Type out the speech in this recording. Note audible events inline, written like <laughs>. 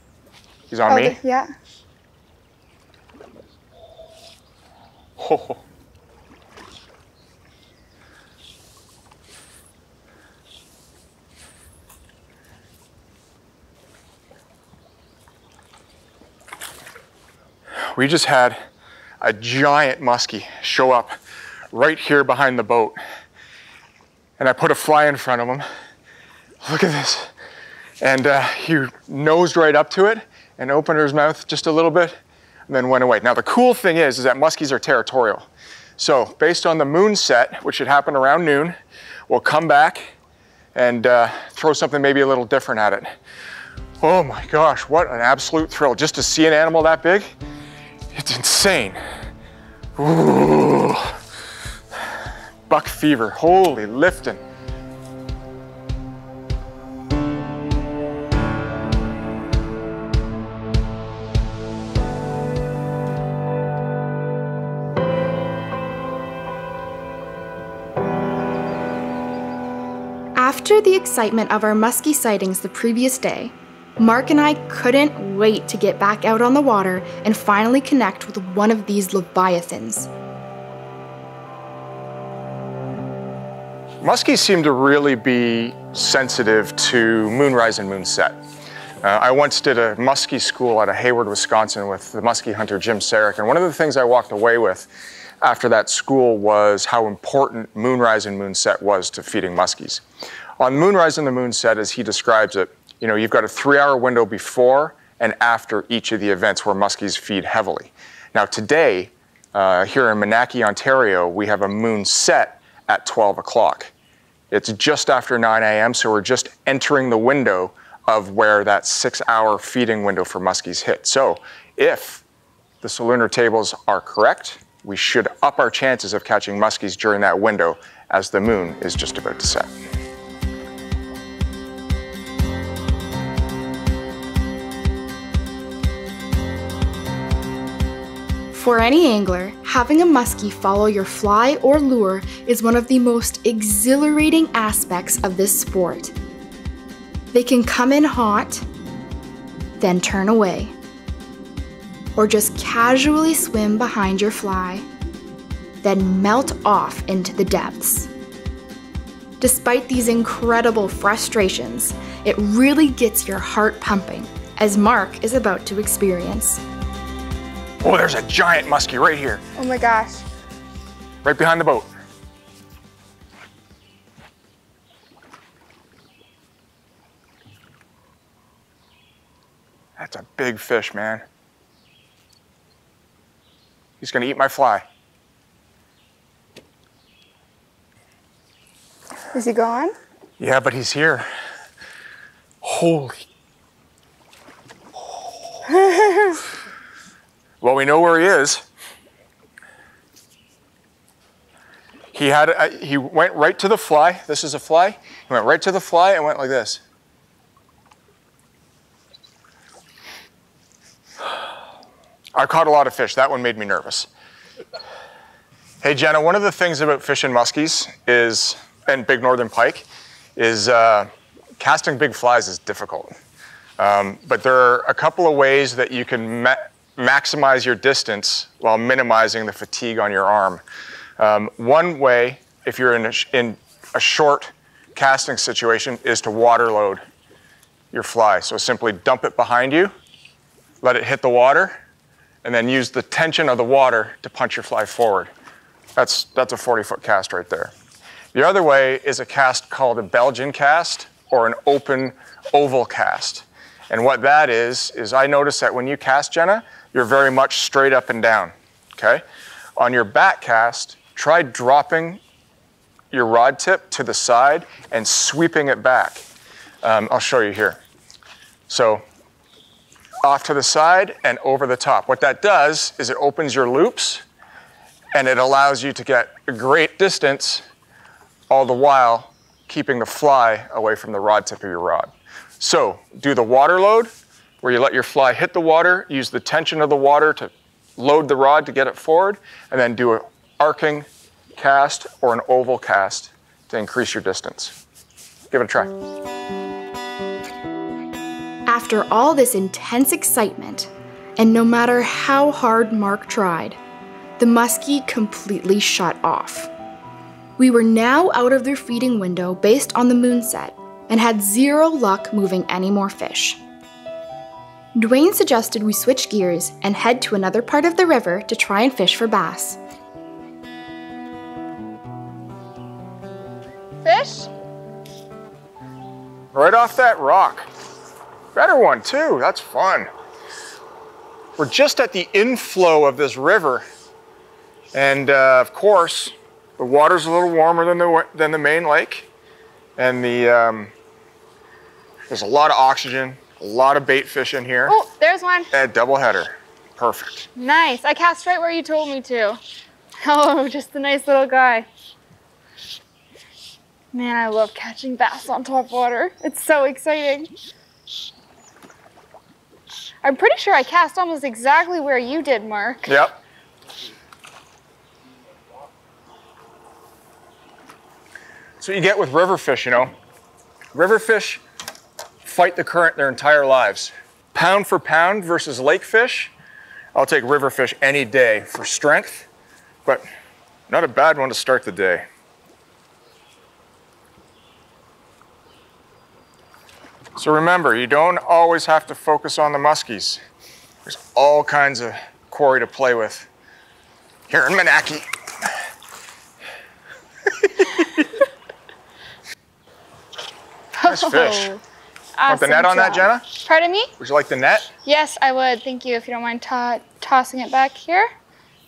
He's on me. Okay, yeah. <laughs> Oh. We just had a giant muskie show up right here behind the boat. And I put a fly in front of him. Look at this. And uh, he nosed right up to it and opened his mouth just a little bit and then went away. Now the cool thing is, is that muskies are territorial. So based on the moon set, which should happen around noon, we'll come back and uh, throw something maybe a little different at it. Oh my gosh, what an absolute thrill. Just to see an animal that big, it's insane. Ooh. Buck fever, holy lifting. After the excitement of our muskie sightings the previous day, Mark and I couldn't wait to get back out on the water and finally connect with one of these leviathans. Muskies seem to really be sensitive to moonrise and moonset. Uh, I once did a muskie school out of Hayward, Wisconsin with the muskie hunter Jim Saric, and one of the things I walked away with after that school was how important moonrise and moonset was to feeding muskies. On moonrise and the moonset, as he describes it, you know, you've got a three-hour window before and after each of the events where muskies feed heavily. Now today, uh, here in Minaki, Ontario, we have a moon set at 12 o'clock. It's just after 9 a.m., so we're just entering the window of where that six-hour feeding window for muskies hit. So if the Solunar tables are correct, we should up our chances of catching muskies during that window as the moon is just about to set. For any angler, having a muskie follow your fly or lure is one of the most exhilarating aspects of this sport. They can come in hot, then turn away, or just casually swim behind your fly, then melt off into the depths. Despite these incredible frustrations, it really gets your heart pumping, as Mark is about to experience. Oh, there's a giant muskie right here, Oh my gosh. right behind the boat. That's a big fish, man. He's gonna eat my fly. Is he gone? Yeah, but he's here. Holy. <laughs> well, we know where he is. He had a, he went right to the fly. This is a fly. He went right to the fly and went like this. I caught a lot of fish. That one made me nervous. Hey Jenna, one of the things about fishing muskies is, and big northern pike, is uh, casting big flies is difficult. Um, but there are a couple of ways that you can maximize your distance while minimizing the fatigue on your arm. Um, one way, if you're in a, in a short casting situation, is to water load your fly. So simply dump it behind you, let it hit the water, and then use the tension of the water to punch your fly forward. That's, that's a 40 foot cast right there. The other way is a cast called a Belgian cast or an open oval cast. And what that is, is I notice that when you cast, Jenna, you're very much straight up and down, okay? On your back cast, try dropping your rod tip to the side and sweeping it back. Um, I'll show you here. So off to the side and over the top. What that does is it opens your loops and it allows you to get a great distance all the while keeping the fly away from the rod tip of your rod. So do the water load where you let your fly hit the water, use the tension of the water to load the rod to get it forward, and then do an arcing cast or an oval cast to increase your distance. Give it a try. After all this intense excitement, and no matter how hard Mark tried, the muskie completely shut off. We were now out of their feeding window based on the moonset and had zero luck moving any more fish. Dwayne suggested we switch gears and head to another part of the river to try and fish for bass. Fish? Right off that rock. Better one too, that's fun. We're just at the inflow of this river. And uh, of course, the water's a little warmer than the, than the main lake. And the, um, there's a lot of oxygen, a lot of bait fish in here. Oh, there's one. And double header, perfect. Nice. I cast right where you told me to. <laughs> Oh, just a nice little guy. Man, I love catching bass on top water. It's so exciting. I'm pretty sure I cast almost exactly where you did, Mark. Yep. So you get with river fish, you know. River fish fight the current their entire lives. Pound for pound versus lake fish, I'll take river fish any day for strength, but not a bad one to start the day. So remember, you don't always have to focus on the muskies. There's all kinds of quarry to play with here in Minaki. <laughs> nice fish. Oh. Oh, Want the net on that. Jenna? Pardon me? Would you like the net? Yes, I would. Thank you. If you don't mind to- tossing it back here.